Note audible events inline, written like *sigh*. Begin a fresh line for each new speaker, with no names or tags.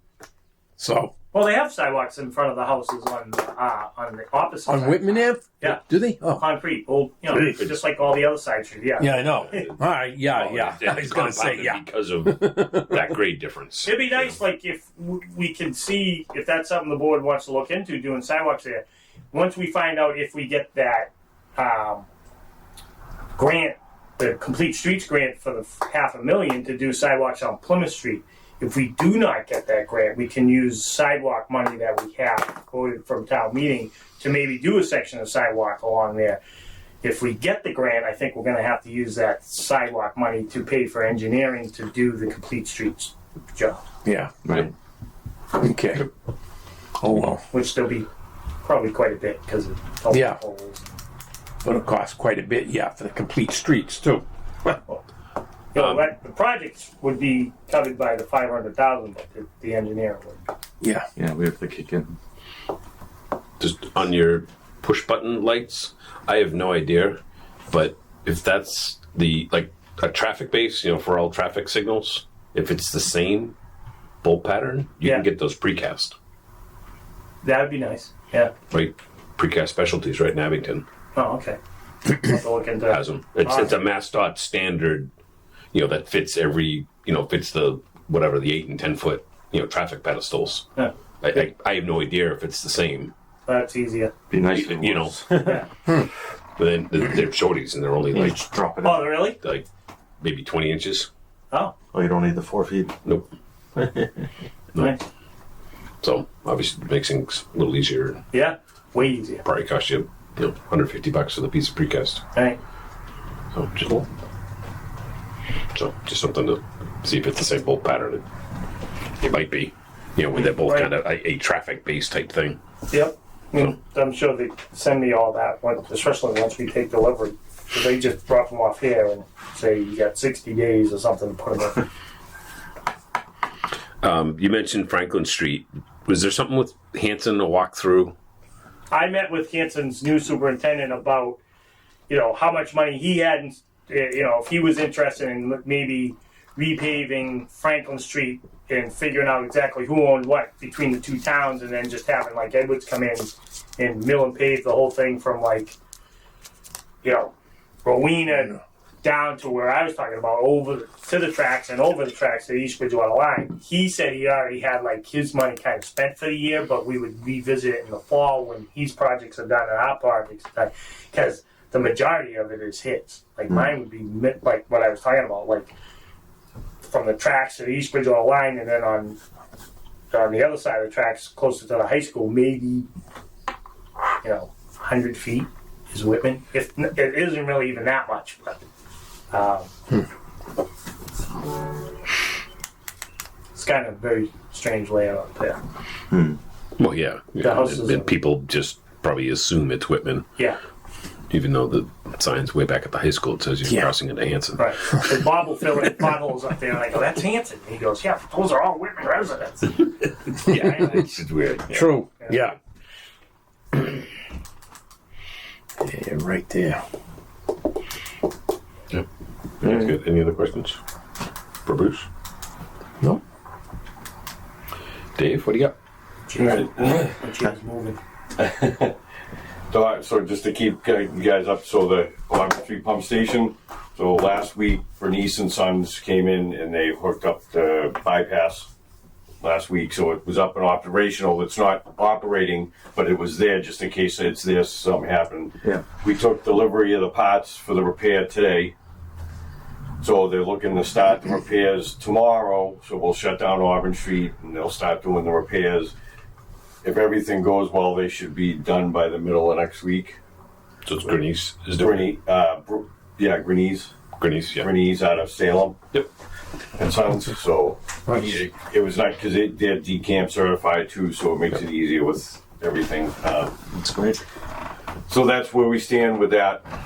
So
Well, they have sidewalks in front of the houses on uh, on the opposite
on
side.
Whitman Ave,
Yeah.
do they? Oh,
concrete, old, you know,
Really?
just like all the other side streets. Yeah.
yeah, I know. All right, yeah,
Oh,
uh, yeah.
and- and
*laughs* I was gonna say
compounded
yeah. *laughs*
because of that grade difference.
It'd be nice, like if w- we can see if that's something the board wants to look into doing sidewalks there. Once we find out if we get that um, grant, the complete streets grant for the f- half a million to do sidewalks on Plymouth Street. If we do not get that grant, we can use sidewalk money that we have quoted from town meeting to maybe do a section of sidewalk along there. If we get the grant, I think we're going to have to use that sidewalk money to pay for engineering to do the complete streets job.
Yeah.
Right.
Okay. Oh well.
which there'll be probably quite a bit because of all
Yeah.
the holes.
But it costs quite a bit, yeah, for the complete streets too.
You know,
Um,
that- the projects would be covered by the five hundred thousand, but the, the engineer would.
Yeah.
Yeah, we have to kick in.
Just on your push button lights, I have no idea, but if that's the like a traffic base, you know, for all traffic signals, if it's the same bolt pattern, you
Yeah.
can get those precast,
That would be nice. Yeah.
right? Precast specialties right in Abington.
Oh, okay. I'll have to look into
has
that.
'em. It's, it's a MassDOT standard, you know, that fits every, you know, fits the whatever the eight and ten foot, you know, traffic pedestals.
Yeah.
I, I, I have no idea if it's the same.
That's easier.
Be nice,
You, you *laughs* know,
Yeah.
but then they're, they're shorties and they're only
you
like
just drop it.
Oh,
In.
really?
like maybe twenty inches.
Oh,
Oh, you don't need the four feet.
Nope.
nice.
So obviously it makes things a little easier.
Yeah. Way easier.
Probably cost you, you know, 150 bucks for the piece of precast.
All right.
So just, so just something to see if it's the same bolt pattern. It, it might be. You know, when they're both
Right.
kind of a, a traffic based type thing.
Yep. Mm, I'm sure they send me all that, once- especially once we take delivery. 'Cause They just drop them off here and say you got 60 days or something to put them in.
Um, you mentioned Franklin Street. Was there something with Hanson to walk through?
I met with Hanson's new superintendent about, you know, how much money he had, in, uh, you know, if he was interested in maybe repaving Franklin Street and figuring out exactly who owned what between the two towns, and then just having like Edwards come in and mill and pave the whole thing from like, you know, Rowena down to where I was talking about over to the tracks and over the tracks to the East Bridgewater line. He said he already had like his money kind of spent for the year, but we would revisit it in the fall when his projects are done and our projects are done because the majority of it is his. Like mine would be mi- like what I was talking about, like from the tracks to the East Bridgewater line and then on on the other side of the tracks closer to the high school, maybe you know, 100 feet is Whitman. If it isn't really even that much, but um, it's kind of a very strange layout there.
Well, yeah.
The house
and,
is
and
a-
people just probably assume it's Whitman,
Yeah,
even though the sign's way back at the high school it says you're
Yeah.
crossing into Hanson.
right. The Bob will fill in potholes up there, and I go, "That's Hanson." And he goes, "Yeah, those are all Whitman residents." *laughs*
Yeah, it's just weird. Yeah.
True. Yeah. Yeah, right there.
That's good. Any other questions for Bruce?
No.
Dave, what do you got?
When she was moving.
So, I- so just to keep uh, you guys up, so the Climate Street Pump Station, so last week Bernice and Sons came in and they hooked up the bypass last week, so it was up and operational. It's not operating, but it was there just in case it's there, something happened.
Yeah.
We took delivery of the parts for the repair today. So they're looking to start the repairs tomorrow, so we'll shut down Auburn Street and they'll start doing the repairs. If everything goes well, they should be done by the middle of next week.
So it's Grenese. Is there
Grenese, uh, Br- yeah, Grenese,
Grenese, yeah.
Grenese out of Salem.
Yep.
And Sons, so it, it was nice because they, they're decamp certified too, so it makes it easier with everything. Um,
That's great.
so that's where we stand with that.